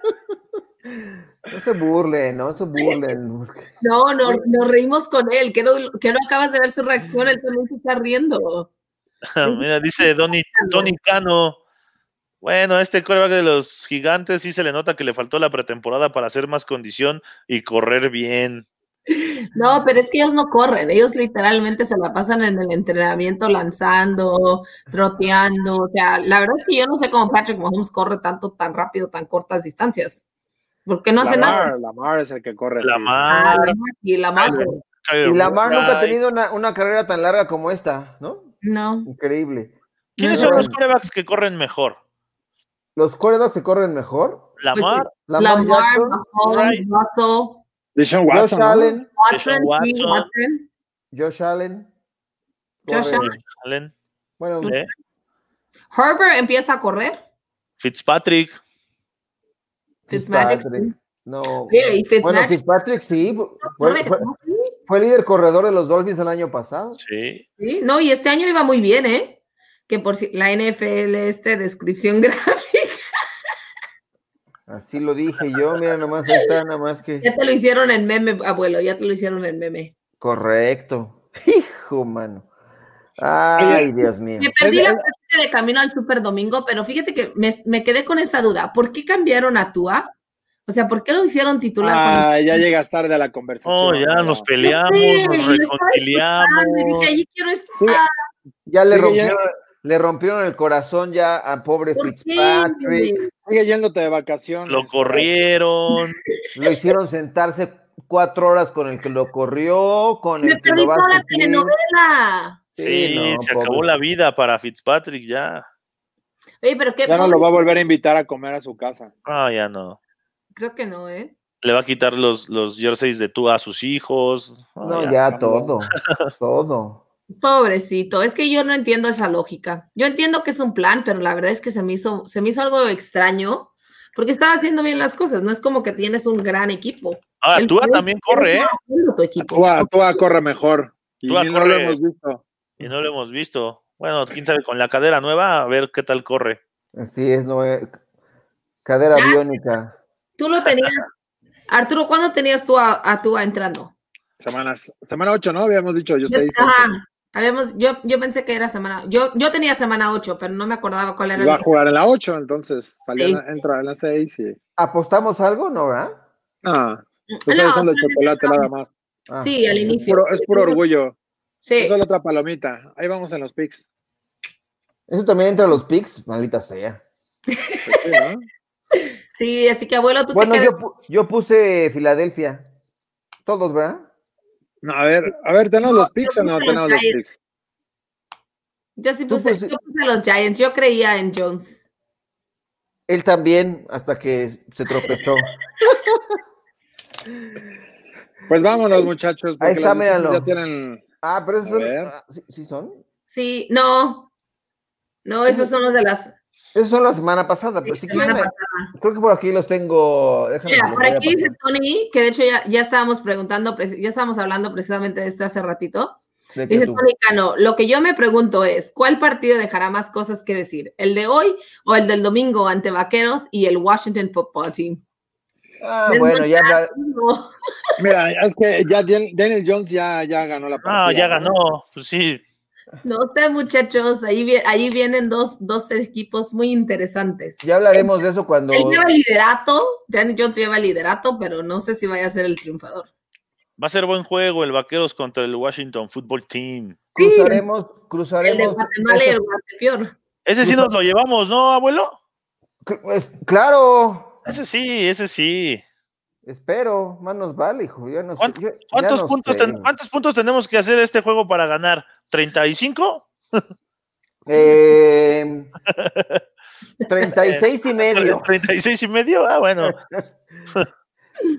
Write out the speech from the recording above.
No se burlen, no se burlen. porque- No, no, nos reímos con él. Que no, que no acabas de ver su reacción, él también se está riendo. Mira, dice Donny, Tony Cano. Bueno, este coreback de los gigantes sí se le nota que le faltó la pretemporada para hacer más condición y correr bien. No, pero es que ellos no corren, ellos literalmente se la pasan en el entrenamiento lanzando, troteando, o sea, la verdad es que yo no sé cómo Patrick Mahomes corre tanto, tan rápido, tan cortas distancias, porque no hace nada. Lamar, Lamar es el que corre. así. Ah, Lamar, Lamar, y Lamar, Lamar. Y Lamar nunca ha Murray. tenido una, una carrera tan larga como esta, ¿no? no. Increíble. ¿Quiénes son los corebacks que corren mejor? ¿Los corebacks se corren mejor? Pues Lamar, Lamar, Lamar, Jackson, Mahomes, Right. Russell, Deshaun Josh Watson, ¿no? Allen, Watson, Deshaun sí, Watson. Watson. Josh Allen. Josh Corre. Allen. Allen, Bueno, ¿eh? Herbert empieza a correr, Fitzpatrick. Fitzmagic. Fitzpatrick. No. Mira, y Bueno, Fitzmagic. Fitzpatrick sí. ¿no? Fue, fue- fue líder corredor de los Dolphins el año pasado. Sí. Sí, no, y este año iba muy bien, ¿eh? Que por si la NFL, este, descripción gráfica. Así lo dije yo. Mira, nomás ahí está, nada más que. Ya te lo hicieron en meme, abuelo, ya te lo hicieron en meme. Correcto. Hijo, mano. Ay, Dios mío. Me perdí Es- la es- parte de camino al Super Domingo, pero fíjate que me, me quedé con esa duda. ¿Por qué cambiaron a Tua? O sea, ¿por qué lo hicieron titular? cuando- Ah, ya llegas tarde a la conversación. Oh, ya nos peleamos, Sí, nos lo estaba reconciliamos. escuchando y dije, "Ahí quiero estar". Sí, Ya le Sigue rompieron, le rompieron el corazón ya a pobre ¿Por qué, Fitzpatrick. güey? Sigue yéndote de vacaciones. Lo corrieron. Lo hicieron sentarse cuatro horas con el que lo corrió, con Me el que lo perdí va toda a la suplir. telenovela. Sí, no, se acabó pobre. la vida para Fitzpatrick ya. Oye, pero qué Ya no pobre- lo va a volver a invitar a comer a su casa. Ah, ya no. Creo que no, ¿eh? Le va a quitar los, los jerseys de tú a sus hijos. Ah, No, ya. ya cambió. todo, todo. Pobrecito, es que yo no entiendo esa lógica. Yo entiendo que es un plan, pero la verdad es que se me hizo, se me hizo algo extraño porque estaba haciendo bien las cosas. No es como que tienes un gran equipo. Ah, El Tua plan también Pero corre, ¿eh? estaba haciendo tu equipo. Tua, Tua corre mejor. Y Tua ni no lo corre. hemos visto. Y no lo hemos visto. Bueno, quién sabe, con la cadera nueva, a ver qué tal corre. Así es, no eh, cadera Ya. biónica. Tú lo tenías. Arturo, ¿cuándo tenías tú a, a Tua entrando? Semanas, semana 8, ¿no? Habíamos dicho, yo Yo, estoy. ajá, habíamos- yo, yo pensé que era semana. Yo, yo tenía semana 8, pero no me acordaba cuál era. Iba a el- jugar en la 8, entonces salió Sí. en la- entra en la 6 y. ¿Apostamos algo? No, ¿verdad? Ah, No, estoy usando el solamente chocolate estaba- nada más. Ah, Sí, al Es inicio. puro, es puro orgullo. Sí. Es solo otra palomita. Ahí vamos en los pics. Eso también entra a los picks, maldita sea. Pues sí, ¿no? sí, así que abuelo, tú Bueno, te quedas. yo, pu- yo puse Filadelfia. Todos, ¿verdad? No, a ver, a ver, ¿tenemos los pics yo o no puse los tenemos los Giants. pics? Yo sí tú puse, pues, puse- yo puse a los Giants, yo creía en Jones. Él también, hasta que se tropezó. Pues vámonos, muchachos, porque Ahí está, las decisiones míralo. ya tienen. Ah, pero esos A son. ver. ah, ¿sí, sí son? Sí, no. No, esos son los de las. Esos son la semana pasada, pero si semana quieren, creo que por aquí los tengo. Déjame Mira, se los por voy a aquí dice pasar. Tony, que de hecho ya, ya estábamos preguntando, preci- ya estábamos hablando precisamente de esto hace ratito. De que Dice tú- Tony Cano, lo que yo me pregunto es, ¿cuál partido dejará más cosas que decir? ¿El de hoy o el del domingo ante Vaqueros y el Washington Football Team? Ah, bueno, ya habla- No, Mira, es que ya Dan- Daniel Jones ya, ya ganó la partida. No, Ah, ya ganó. Pues sí, no sé, muchachos, ahí, vi- ahí vienen dos, dos equipos muy interesantes. ya hablaremos de eso cuando. Él lleva liderato, Danny Jones lleva liderato, pero no sé si vaya a ser el triunfador. va a ser buen juego el Vaqueros contra el Washington Football Team. Sí. Cruzaremos, El de cruzaremos. Guatemala y el Guatepeor. Ese sí nos lo llevamos, ¿no, abuelo? Cl- pues, claro, Ese sí, ese sí. espero. Más nos vale, hijo. ya no sé, ¿Cuánto- yo- ya ¿Cuántos, no puntos, sé. ten- ¿Cuántos puntos tenemos que hacer este juego para ganar? ¿35? Eh, 36 y medio. ¿36 y medio? Ah, bueno.